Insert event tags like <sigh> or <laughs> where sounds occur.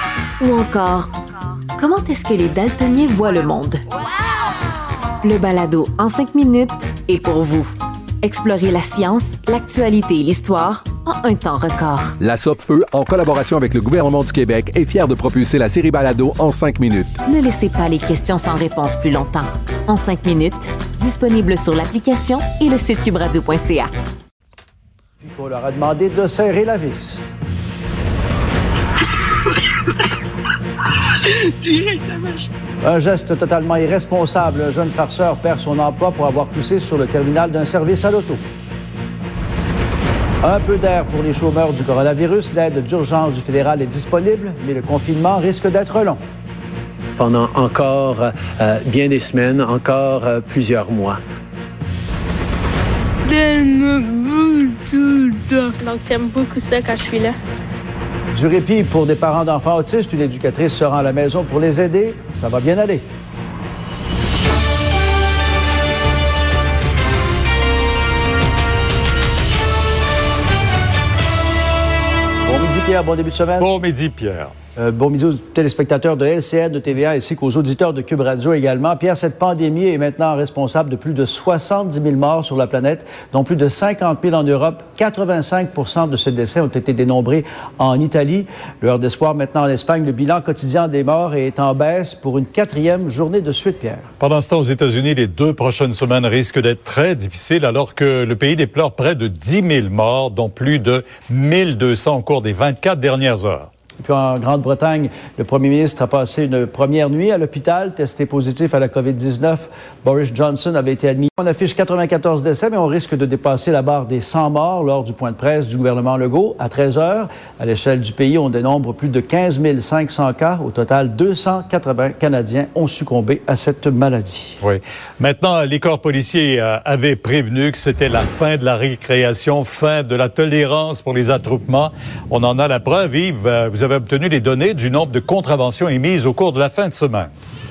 Ou encore, comment est-ce que les daltoniens voient le monde? Le balado en cinq minutes est pour vous. Explorez la science, l'actualité et l'histoire en un temps record. La Feu, en collaboration avec le gouvernement du Québec, est fière de propulser la série Balado en cinq minutes. Ne laissez pas les questions sans réponse plus longtemps. En cinq minutes, disponible sur l'application et le site cubradio.ca. On leur a demandé de serrer la vis. <laughs> Un geste totalement irresponsable. Un jeune farceur perd son emploi pour avoir poussé sur le terminal d'un service à l'auto. Un peu d'air pour les chômeurs du coronavirus. L'aide d'urgence du fédéral est disponible, mais le confinement risque d'être long. Pendant encore euh, bien des semaines, encore euh, plusieurs mois. Donc, t'aimes beaucoup ça quand je suis là. Du répit pour des parents d'enfants autistes. Une éducatrice se rend à la maison pour les aider. Ça va bien aller. Bon midi, Pierre. Bon début de semaine. Bon midi, Pierre. Euh, bon midi aux téléspectateurs de LCN, de TVA, ainsi qu'aux auditeurs de Cube Radio également. Pierre, cette pandémie est maintenant responsable de plus de 70 000 morts sur la planète, dont plus de 50 000 en Europe. 85% de ces décès ont été dénombrés en Italie. L'heure d'espoir maintenant en Espagne. Le bilan quotidien des morts est en baisse pour une quatrième journée de suite, Pierre. Pendant ce temps, aux États-Unis, les deux prochaines semaines risquent d'être très difficiles alors que le pays déplore près de 10 000 morts, dont plus de 1 200 au cours des 24 dernières heures. Puis en Grande-Bretagne, le premier ministre a passé une première nuit à l'hôpital, testé positif à la COVID-19. Boris Johnson avait été admis. On affiche 94 décès, mais on risque de dépasser la barre des 100 morts lors du point de presse du gouvernement Legault à 13 heures. À l'échelle du pays, on dénombre plus de 15 500 cas. Au total, 280 Canadiens ont succombé à cette maladie. Oui. Maintenant, les corps policiers euh, avaient prévenu que c'était la fin de la récréation, fin de la tolérance pour les attroupements. On en a la preuve, Yves. Euh, vous avez obtenu les données du nombre de contraventions émises au cours de la fin de semaine.